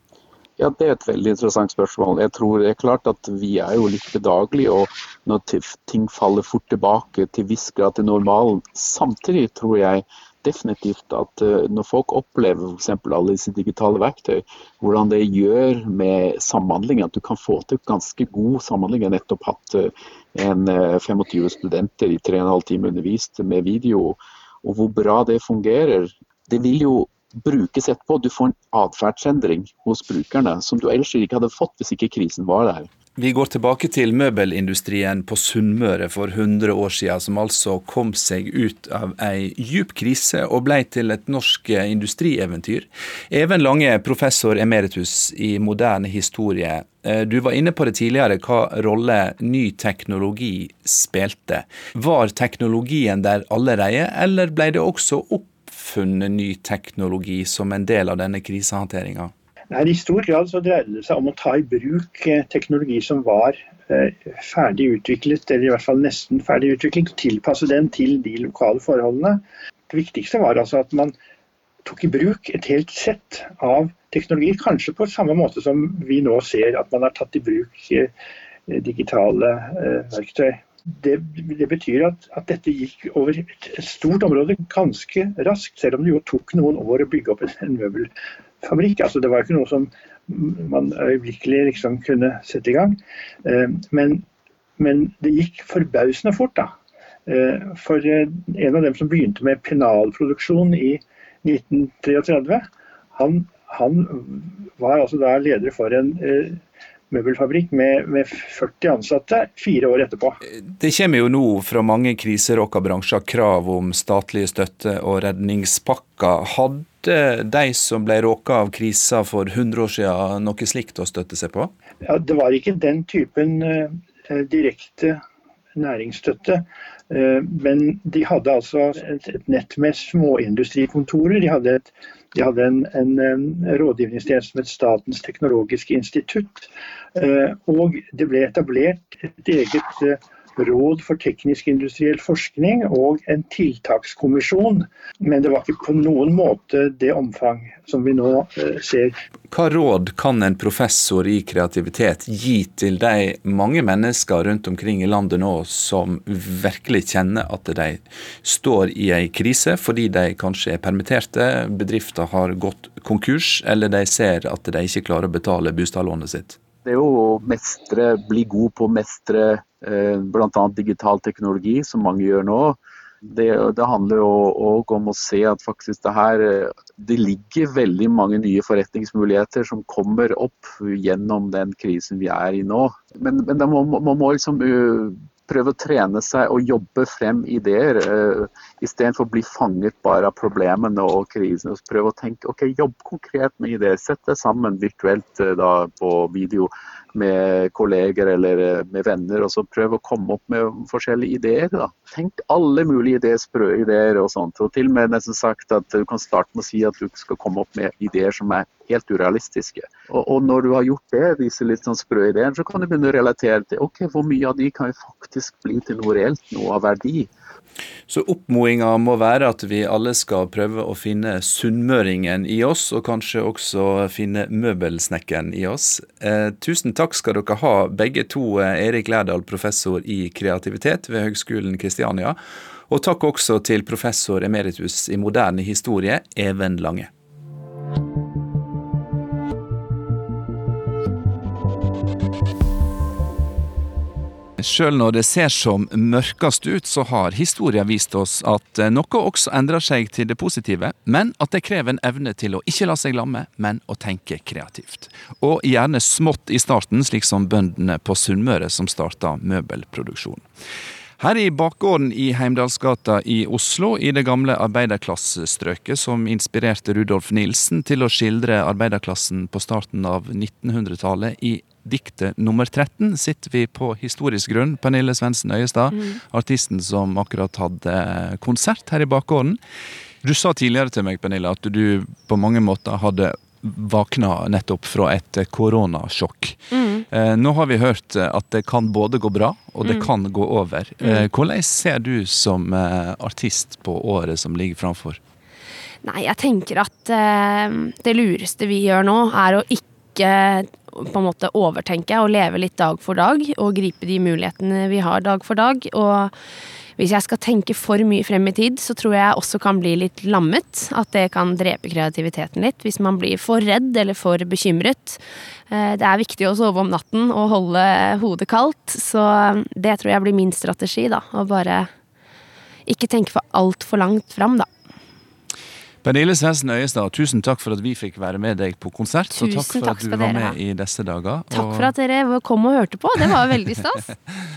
Ja, Det er et veldig interessant spørsmål. Jeg tror det er klart at Vi er jo litt bedagelige og når ting faller fort tilbake til viss grad til normalen. Samtidig tror jeg definitivt at uh, når folk opplever f.eks. alle disse digitale verktøy, hvordan det gjør med samhandling, at du kan få til ganske god samhandling. Jeg har nettopp hatt uh, en uh, 25 studenter i 3,5 timer undervist med video, og hvor bra det fungerer. Det vil jo brukes etterpå. Du får en atferdsendring hos brukerne som du ellers ikke hadde fått hvis ikke krisen var der. Vi går tilbake til møbelindustrien på Sunnmøre for 100 år siden, som altså kom seg ut av ei djup krise og ble til et norsk industrieventyr. Even Lange, professor emeritus i moderne historie. Eh, du var inne på det tidligere, hva rolle ny teknologi spilte. Var teknologien der allerede, eller ble det også oppfunnet ny teknologi som en del av denne krisehåndteringa? Nei, I stor grad så dreide det seg om å ta i bruk eh, teknologi som var eh, ferdig utviklet, eller i hvert fall nesten ferdig utviklet, tilpasse den til de lokale forholdene. Det viktigste var altså at man tok i bruk et helt sett av teknologi, kanskje på samme måte som vi nå ser at man har tatt i bruk eh, digitale verktøy. Det, det, betyr at, at, dette gikk over et stort område ganske raskt, selv om det jo tok noen år å bygge opp en møbel, fabrikk. Altså, det var ikke noe som man øyeblikkelig liksom kunne sette i gang. Eh, men, men det gikk forbausende fort. da. Eh, for eh, en av dem som begynte med pennalproduksjon i 1933, han, han, var altså da leder for en møbelfabrikk med, med, 40 ansatte fire år etterpå. Det kommer jo nå fra mange kriseråka bransjer krav om statlige støtte og redningspakker. Hadde de som ble råka av krisa for 100 år siden noe slikt å støtte seg på? Ja, det var ikke den typen uh, direkte næringsstøtte. Uh, men de hadde altså et, et nett med småindustrikontorer. De hadde et de hadde en, en, en rådgivningstjeneste med Statens teknologiske institutt. Eh, og det ble etablert et eget eh, råd for teknisk industriell forskning og en tiltakskommisjon. Men det var ikke på noen måte det omfang som vi nå eh, ser. Hva råd kan en professor i kreativitet gi til de mange mennesker rundt omkring i landet nå som virkelig kjenner at de står i en krise fordi de kanskje er permitterte, bedrifter har gått konkurs, eller de ser at de ikke klarer å betale bostadlånet sitt? Det er jo å mestre, bli god på å mestre bl.a. digital teknologi, som mange gjør nå. Det, det handler òg om å se at faktisk det her eh, Det ligger veldig mange nye forretningsmuligheter som kommer opp gjennom den krisen vi er i nå. Men, men må, man må liksom uh, prøve å trene seg og jobbe frem ideer, uh, istedenfor å bli fanget bare av problemene og krisene. Prøve å tenke ok, jobb konkret med ideer. Sett det sammen virtuelt uh, da, på video med kolleger eller uh, med venner, og så prøve å komme opp med forskjellige ideer. Da. Tenk alle mulige ideer, sprø ideer og sånt. Og til og med nesten sagt at du kan starte med å si at du skal komme opp med ideer som er helt urealistiske. Og, og når du har gjort det, disse litt sånn sprø ideene, så kan du begynne å relatere til ok, hvor mye av de kan faktisk bli til noe reelt, noe av verdi. Så oppmodinga må være at vi alle skal prøve å finne sunnmøringen i oss, og kanskje også finne møbelsnekkeren i oss. Eh, tusen takk skal dere ha, begge to. Eh, Erik Lærdal, professor i kreativitet ved Høgskolen Kristiania. Og takk også til professor emeritus i moderne historie, Even Lange. Sjøl når det ser som mørkest ut, så har historien vist oss at eh, noe også endrer seg til det positive, men at det krever en evne til å ikke la seg lamme, men å tenke kreativt. Og gjerne smått i starten, slik som bøndene på Sunnmøre som starta møbelproduksjon. Her i bakgården i Heimdalsgata i Oslo, i det gamle arbeiderklassestrøket som inspirerte Rudolf Nilsen til å skildre arbeiderklassen på starten av 1900-tallet i diktet nummer 13 sitter vi på historisk grunn. Pernille Svendsen Øyestad, mm. artisten som akkurat hadde konsert her i bakgården. Du sa tidligere til meg, Pernille, at du på mange måter hadde våkna nettopp fra et koronasjokk. Mm. Eh, nå har vi hørt at det kan både gå bra, og det mm. kan gå over. Eh, mm. hvordan ser du som eh, artist på året som ligger framfor? Nei, jeg tenker at eh, det lureste vi gjør nå, er å ikke på en måte overtenke og leve litt dag for dag, og gripe de mulighetene vi har dag for dag. Og hvis jeg skal tenke for mye frem i tid, så tror jeg også kan bli litt lammet. At det kan drepe kreativiteten litt, hvis man blir for redd eller for bekymret. Eh, det er viktig å sove om natten og holde hodet kaldt, så det tror jeg blir min strategi, da. Å bare ikke tenke for altfor langt fram, da. Pernille Svendsen Øyestad, tusen takk for at vi fikk være med deg på konsert. Tusen og takk for takk at du var med i disse dager. Takk for at dere kom og hørte på. Det var veldig stas.